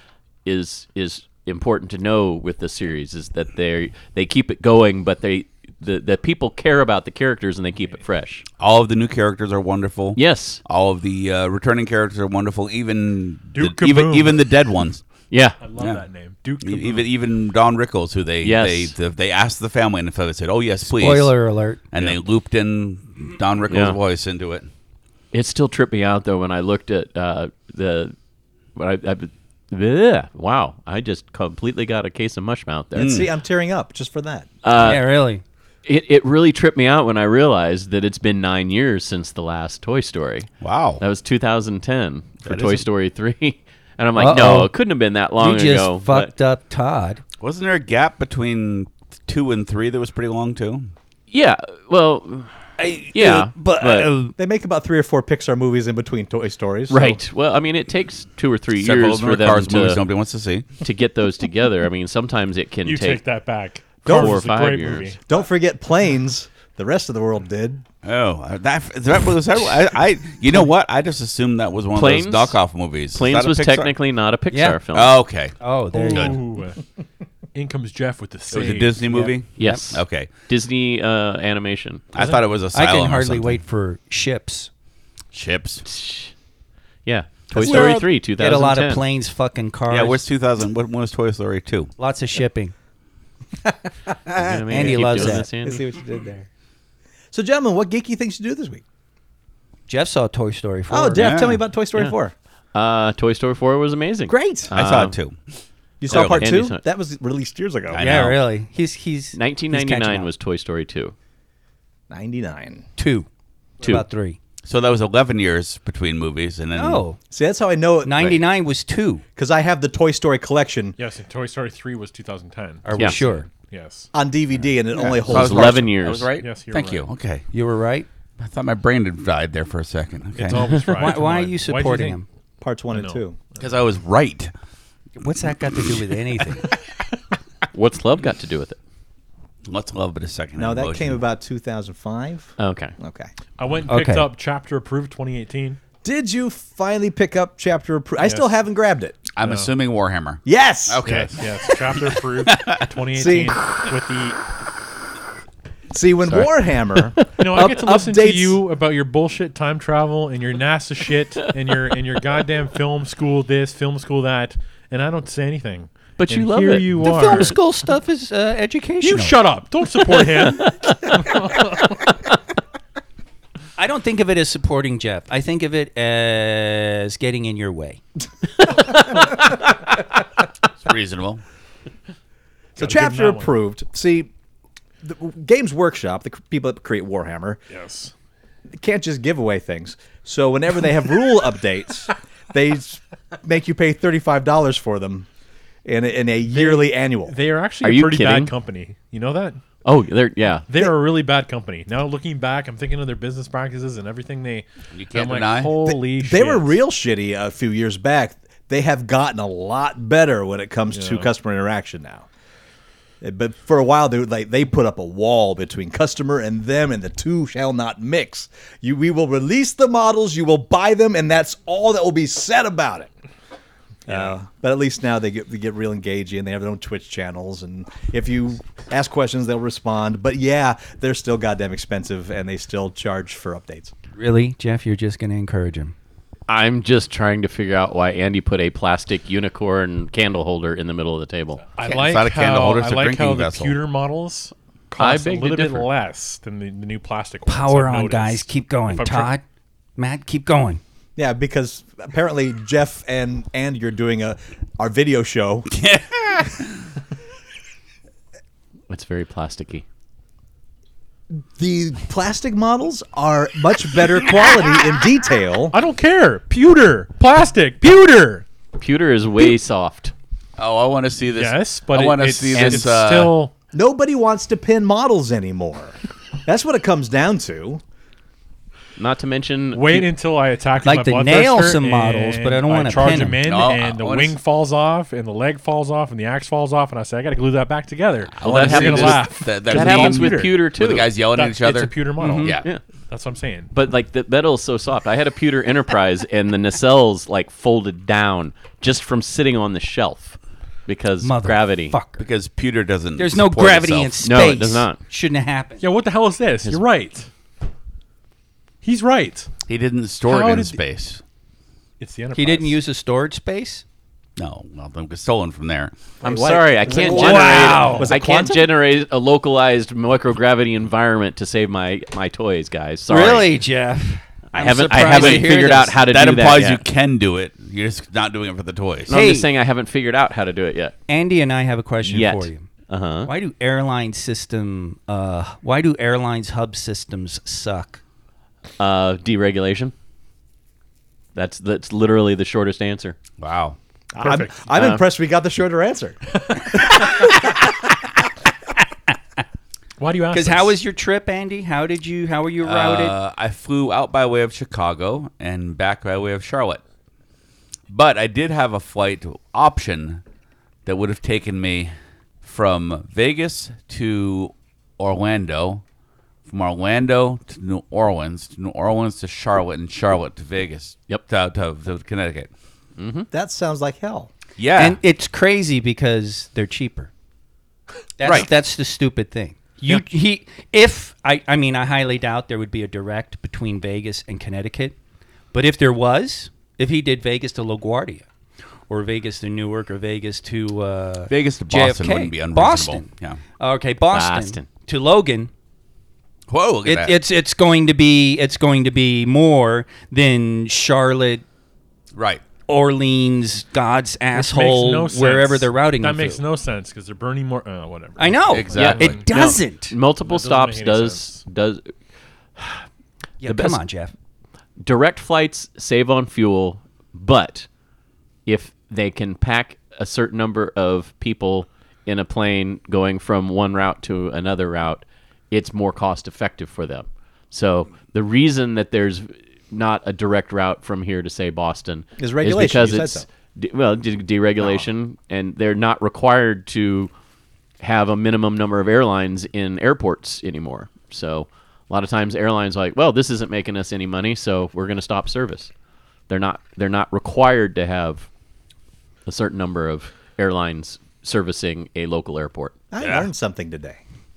is is important to know with the series is that they they keep it going, but they the, the people care about the characters and they keep it fresh. All of the new characters are wonderful. Yes. All of the uh, returning characters are wonderful. Even Duke the, even Kaboom. even the dead ones. Yeah. I love Yeah. that name, Duke. E- Even even Don Rickles, who they Yes. they they, they asked the family, and if they said, "Oh yes, please," Spoiler alert. and they looped in Don Rickles' Yeah. voice into it. It still tripped me out though when I looked at uh, the. When I, I, bleh. wow, I just completely got a case of mush mouth there. Mm. See, I'm tearing up just for that. Uh, yeah, really. It, it really tripped me out when I realized that it's been nine years since the last Toy Story. Wow. That was 2010 for Toy Story 3. And I'm like, no, Uh-oh. it couldn't have been that long You just ago. but- fucked up Todd. Wasn't there a gap between two and three that was pretty long too? yeah, well, yeah. uh, but, uh, They make about three or four Pixar movies in between Toy Stories. so- right. Well, I mean, it takes two or three Several years of them for are them Cars movies to, nobody wants to see. to get those together. I mean, sometimes it can You take, take that back. Don't- Cars is Four or a five great years. movie. Don't forget Planes. The rest of the world did. Oh, uh, that that was that, I, I. You know what? I just assumed that was one Planes? of those knockoff movies. Is Planes that a was Pixar? technically not a Pixar Yeah. film. Oh, okay. oh, there you go. Ooh, uh, in comes Jeff with the It save. was a Disney movie. Yes. Okay. Disney uh, animation. I thought it was I Asylum. can or hardly something. wait for ships. Chips. Yeah. Toy Story 3, Get 2010. a lot of planes, fucking cars. Yeah. Where's 2000? What when was Toy Story two? lots of shipping. You know what I mean? Andy Keep loves doing that. this, Andy. I see what you did there. So, gentlemen, what geeky things you do this week? Jeff saw Toy Story 4. Oh, Jeff, yeah. tell me about Toy Story Yeah. 4. Uh, Toy Story 4 was amazing. Great. I saw Um, it too. you saw really? part two? oh, Andy's not- That was released years ago. I Yeah, know. really. He's he's 1999 he's was Toy Story 2. 99. two, Two. about three. So that was 11 years between movies, and then Oh, See, that's how I know it 99 was two. because I have the Toy Story collection Yes, and Toy Story three was 2010. Are Yeah. we sure? yes. on DVD and it only So I holds was It was 11 partial- years. I was right. Yes, you're Thank right. you. Okay. You were right. I thought my brain had died there for a second. Okay. It's always right. Why, Come why are on. you Why'd supporting him? think- parts one and know. two. Because I was right. What's that got to do with anything? What's love got to do with it? Let's love but a second. No, that emotion. came about 2005. Okay. Okay. I went and picked Okay. up Chapter Approved 2018. Did you finally pick up chapter? Appro- I still haven't grabbed it. I'm assuming Warhammer. Yes. Okay. Yes, yes. Chapter Approved 2018 with the. See, when Warhammer, You know, I get to listen updates- to you about your bullshit time travel and your NASA shit and your and your goddamn film school this, film school that, and I don't say anything. But you And love here it. You the are. film school stuff is uh, educational. You shut up! Don't support him. I don't think of it as supporting Jeff. I think of it as getting in your way. It's reasonable. so give 'em chapter that one. approved. See, the Games Workshop, the cr- people that create Warhammer, yes. can't just give away things. So whenever they have rule updates, they s- make you pay thirty-five dollars for them in a, in a yearly annual. They are Are actually a you pretty kidding? bad company. You know that? Oh, there. Yeah. They are a really bad company. Now looking back, I'm thinking of their business practices and everything they. You can't I'm like, deny. Holy shit! They were real shitty a few years back. They have gotten a lot better when it comes to Yeah. customer interaction now. Uh, But for a while, they like they put up a wall between customer and them, and the two shall not mix. You, we will release the models, you will buy them, and that's all that will be said about it. Uh, but at least now they get they get real engaging. and They have their own Twitch channels, and if you ask questions, they'll respond. But yeah, they're still goddamn expensive, and they still charge for updates. Really, Jeff? You're just going to encourage him? I'm just trying to figure out why Andy put a plastic unicorn candle holder in the middle of the table. I It's like not a candle how, holder, it's I a like how drinking the vessel. pewter models cost a beg to little bit differ. less than the, the new plastic ones. Power I've on, noticed. guys. Keep going. If I'm try- Todd, Matt, keep going. Yeah, because apparently Jeff and and you're doing a our video show. It's very plasticky. The plastic models are much better quality in detail. I don't care. Pewter, plastic, pewter. Pewter is way soft. Oh, I want to see this. Yes, but I it- want to it's, see it's this. uh, still. Nobody wants to pin models anymore. That's what it comes down to. Not to mention, Wait until I attack. with Like my to bloodthirster nail some models, and but I don't wanna charge pin them them. in, No, I and the wanna wing s- falls off, and the leg falls off, and the axe falls off, and I say I got to glue that back together. I that wanna see You're gonna this- laugh. That, that that meme happens with Pewter. pewter too. where the guys yelling That- at each other. Mm-hmm. It's a pewter model. Yeah. yeah. that's what I'm saying. But like the metal is so soft. I had a pewter Enterprise, and the nacelles like folded down just from sitting on the shelf because Mother gravity. Fucker. Because pewter doesn't. There's no support gravity in itself. space. No, it does not. Shouldn't have happened. Yeah, what the hell is this? You're right. He's right. He didn't store How it in did- space. It's the Enterprise. He didn't use a storage space? No, well, it was stolen from there. I'm Wait, what? sorry, I Was can't it- generate. Wow. Was it I can't quantum? generate a localized microgravity environment to save my my toys, guys. Sorry. Really, Jeff? I haven't I haven't figured out how to that do implies that. you yet. can do it. You're just not doing it for the toys. No, I'm Hey. just saying I haven't figured out how to do it yet. Andy and I have a question Yet. for you. Uh-huh. Why do airline system? Uh, why do airlines hub systems suck? Uh, deregulation. That's that's literally the shortest answer. Wow. I'm, I'm impressed we got the shorter answer. Why do you ask? Because this? how was your trip, Andy? How did you? How were you routed? Uh, I flew out by way of Chicago and back by way of Charlotte. But I did have a flight option that would have taken me from Vegas to Orlando, from Orlando to New Orleans, to New Orleans to Charlotte, and Charlotte to Vegas. Yep. To, to, to Connecticut. That sounds like hell. Yeah. And it's crazy because they're cheaper. That's, Right. That's the stupid thing. You he if I I mean I highly doubt there would be a direct between Vegas and Connecticut, but if there was, if he did Vegas to LaGuardia, or Vegas to Newark, or Vegas to uh, Vegas to Boston JFK. wouldn't be unreasonable. Boston, Yeah. Okay, Boston, Boston. to Logan. Whoa, look at It, that. it's it's going to be it's going to be more than Charlotte, right. Orleans, God's Which makes asshole, no wherever sense. they're routing. That them makes through. no sense because they're burning more. Uh, whatever. I know. Exactly. It doesn't. Multiple That doesn't make stops any does sense. does Yeah, The come best- on, Jeff. direct flights save on fuel, but if they can pack a certain number of people in a plane going from one route to another route, it's more cost effective for them. So the reason that there's not a direct route from here to say Boston Is regulation. because You said it's so. de- well de- deregulation, and they're not required to have a minimum number of airlines in airports anymore. So a lot of times airlines are like, well, this isn't making us any money, so we're going to stop service. They're not they're not required to have a certain number of airlines servicing a local airport. I learned something today.